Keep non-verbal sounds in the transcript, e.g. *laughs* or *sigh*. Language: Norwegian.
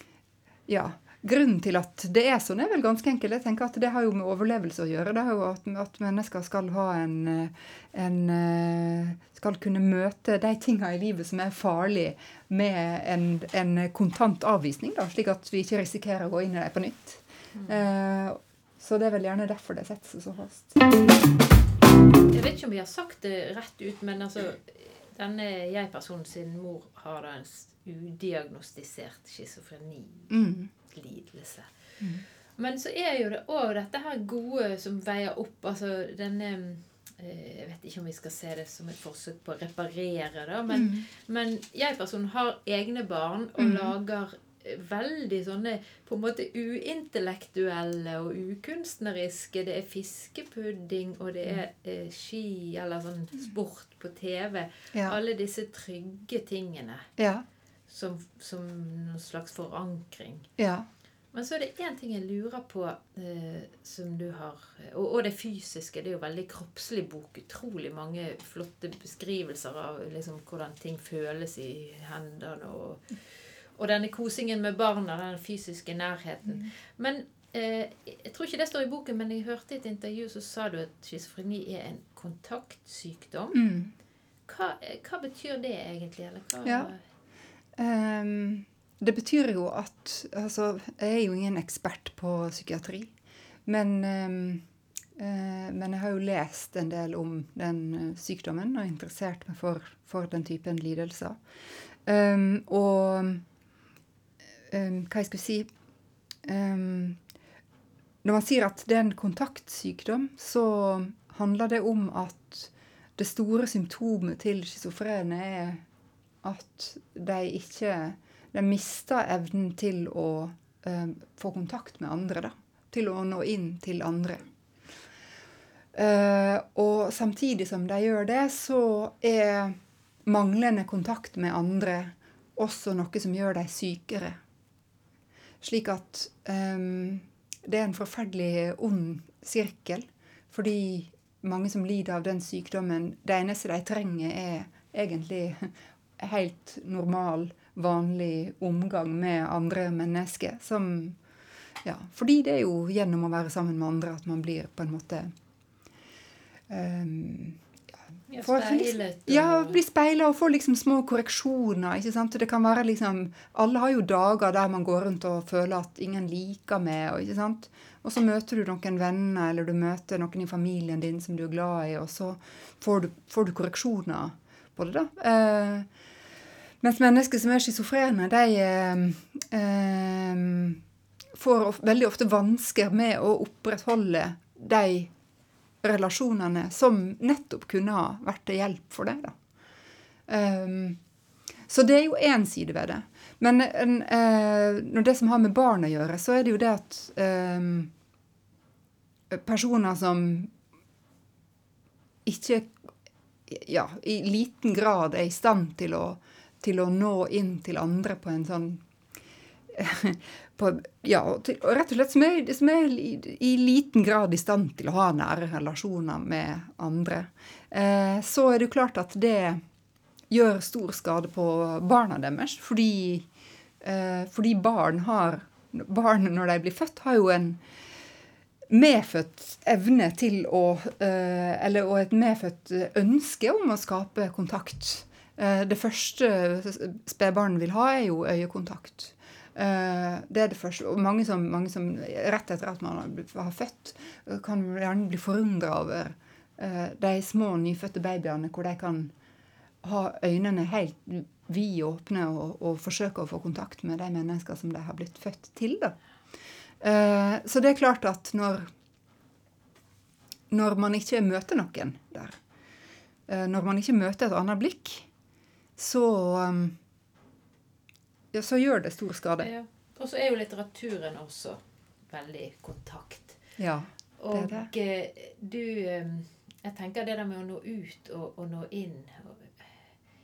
Ja. Grunnen til at det er sånn, er vel ganske enkel. Jeg tenker at Det har jo med overlevelse å gjøre. Det har jo at, at mennesker skal ha en, en, Skal kunne møte de tingene i livet som er farlige, med en, en kontant avvisning, da, slik at vi ikke risikerer å gå inn i dem på nytt. Mm. Eh, så det er vel gjerne derfor det setter seg så fast. Jeg vet ikke om vi har sagt det rett ut, men altså denne jeg-personen sin mor har da en udiagnostisert schizofreni. Mm. Mm. Men så er jo det òg dette her gode som veier opp altså denne eh, Jeg vet ikke om vi skal se det som et forsøk på å reparere, da, men, mm. men jeg-personen har egne barn og mm. lager veldig sånne på en måte uintellektuelle og ukunstneriske. Det er fiskepudding, og det er eh, ski eller sånn sport på TV. Ja. Alle disse trygge tingene. Ja. Som, som noen slags forankring. Ja. Men så er det én ting jeg lurer på eh, som du har og, og, det fysiske. Det er jo veldig kroppslig bok. Utrolig mange flotte beskrivelser av liksom, hvordan ting føles i hendene. og og denne kosingen med barna, den fysiske nærheten. Mm. Men eh, jeg tror ikke det står i boken, men jeg hørte i et intervju så sa du at schizofreni er en kontaktsykdom. Mm. Hva, hva, betyr det egentlig? Eller hva ja. Um, det betyr jo at Altså, jeg er jo ingen ekspert på psykiatri. Men, um, uh, men jeg har jo lest en del om den uh, sykdommen og interessert meg for, for den typen lidelser. Um, og Hva jeg skulle si Når man sier at det er en kontaktsykdom, så handler det om at det store symptomet til schizofrene er at de ikke De mister evnen til å eh, få kontakt med andre. da, Til å nå inn til andre. Eh, og samtidig som de gjør det, så er manglende kontakt med andre også noe som gjør dem sykere. Slik at um, det er en forferdelig ond sirkel. Fordi mange som lider av den sykdommen, det eneste de trenger, er egentlig helt normal, vanlig omgang med andre mennesker. Som, ja, fordi det er jo gjennom å være sammen med andre at man blir på en måte um, ja, speilet. Og... Ja, bli speila og få liksom små korreksjoner. ikke sant? Det kan være liksom, Alle har jo dager der man går rundt og føler at ingen liker meg. Og, ikke sant? og så møter du noen venner eller du møter noen i familien din som du er glad i, og så får du, får du korreksjoner på det. da. Eh, mens mennesker som er schizofrene, de eh, eh, får veldig ofte vansker med å opprettholde de relasjonene som nettopp kunne ha vært til hjelp for deg. Um, så det er jo én side ved det. Men en, uh, når det som har med barn å gjøre, så er det jo det at um, personer som ikke ja, i liten grad er i stand til å, til å nå inn til andre på en sånn *laughs* på, ja, til, og rett og slett som er, som er i, i, liten grad i stand til å ha nære relasjoner med andre, eh, så er det jo klart at det gjør stor skade på barna deres. Fordi, eh, fordi barn har Barn når de blir født, har jo en medfødt evne til å eh, Eller og et medfødt ønske om å skape kontakt. Eh, det første spedbarn vil ha, er jo øyekontakt. Uh, det er det første. Og mange som, mange som, rett etter at man har født, kan gjerne bli forundra over de små nyfødte babyene hvor de kan ha øynene helt vidåpne og, og forsøke å få kontakt med de mennesker som de har blitt født til. Da. Uh, så det er klart at når, når man ikke møter noen der, når man ikke møter et annet blikk, så um, ja, så gjør det stor skade. Ja. Og så er jo litteraturen også veldig kontakt. Ja, det er det. Og eh, du eh, Jeg tenker det der med å nå ut og, og nå inn